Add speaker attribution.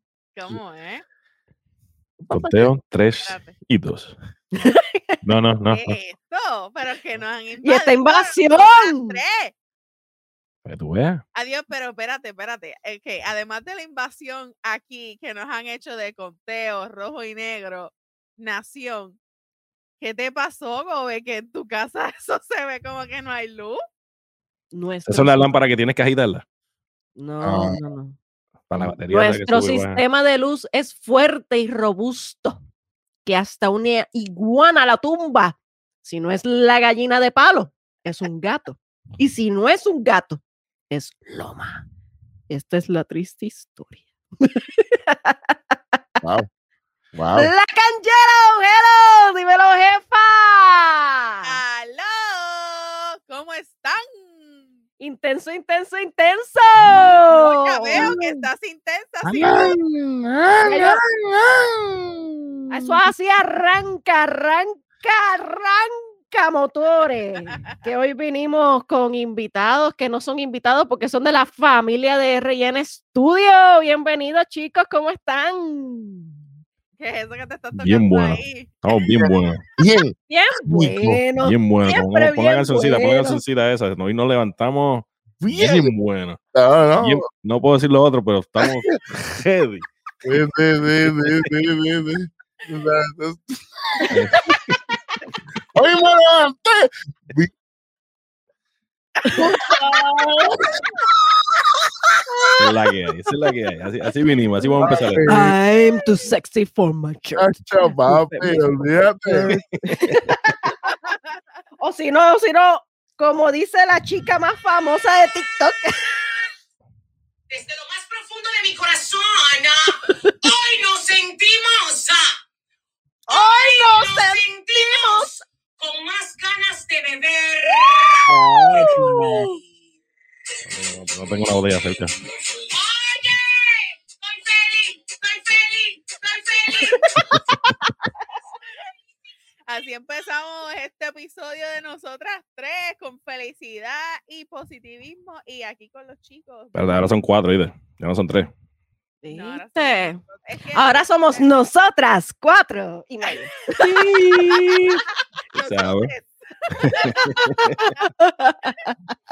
Speaker 1: ¿Cómo es?
Speaker 2: Conteo 3
Speaker 1: Espérate.
Speaker 2: y 2. No, no, no. no.
Speaker 1: ¿Qué es esto? Pero que nos han
Speaker 3: Y esta
Speaker 1: invadido,
Speaker 3: invasión.
Speaker 1: tres.
Speaker 2: Veas.
Speaker 1: Adiós, pero espérate, espérate. Es que además de la invasión aquí que nos han hecho de conteo rojo y negro, nación, ¿qué te pasó, Gobe? Que en tu casa eso se ve como que no hay luz.
Speaker 3: Nuestro,
Speaker 2: Esa es la lámpara que tienes que agitarla.
Speaker 3: No,
Speaker 4: Ah.
Speaker 3: no, no.
Speaker 2: Para la batería. esa que
Speaker 3: Nuestro
Speaker 2: sube
Speaker 3: sistema de luz es fuerte y robusto, que hasta una iguana la tumba. Si no es la gallina de palo, es un gato. Y si no es un gato, es loma. Esta es la triste historia.
Speaker 4: Wow. Wow.
Speaker 3: ¡La canchera! ¡Hello! ¡Dímelo, jefa!
Speaker 1: ¡Aló!
Speaker 3: Intenso, intenso, intenso.
Speaker 1: Ya veo que estás intensa.
Speaker 3: Eso así arranca, arranca, arranca motores. Que hoy vinimos con invitados que no son invitados porque son de la familia de RN Studio. Bienvenidos, chicos, ¿cómo están?
Speaker 1: ¿Qué es eso que te estás tocando
Speaker 2: Bien bueno.
Speaker 1: ahí?
Speaker 2: Estamos bien buenos.
Speaker 4: Bien.
Speaker 3: Bien bueno.
Speaker 2: Bien. Pon,
Speaker 3: siempre
Speaker 2: pon la
Speaker 3: bien
Speaker 2: cancioncita, pon la cancioncita esa. Hoy nos levantamos
Speaker 4: Bien.
Speaker 2: bien buenos.
Speaker 4: No, no.
Speaker 2: Bien- no puedo decir lo otro, pero estamos heavy.
Speaker 4: Bien, bien, bien, bien, bien, bien, bien. O sea, es- Hoy me levanté.
Speaker 2: Es la que hay. Esa es la que hay. Así, así vinimos, así vamos a empezar.
Speaker 3: I'm too sexy for my church.
Speaker 4: Chacho, papi, olvídate.
Speaker 3: O si no, o si no, como dice la chica más famosa de TikTok.
Speaker 5: Desde lo más profundo de mi corazón, hoy nos sentimos,
Speaker 3: ¡Hoy
Speaker 5: nos
Speaker 3: nos
Speaker 5: sentimos con más ganas de beber.
Speaker 2: No, tengo una botella cerca.
Speaker 5: Oye, estoy feliz, estoy feliz, estoy feliz.
Speaker 1: Así empezamos este episodio de nosotras tres con felicidad y positivismo y aquí con los chicos.
Speaker 2: Pero ahora son cuatro, ¿viste? Ya no son tres.
Speaker 1: No, ahora somos
Speaker 3: ¿Viste?
Speaker 1: Es que
Speaker 3: Ahora somos nosotras, cuatro y medio.
Speaker 2: ¿sabes?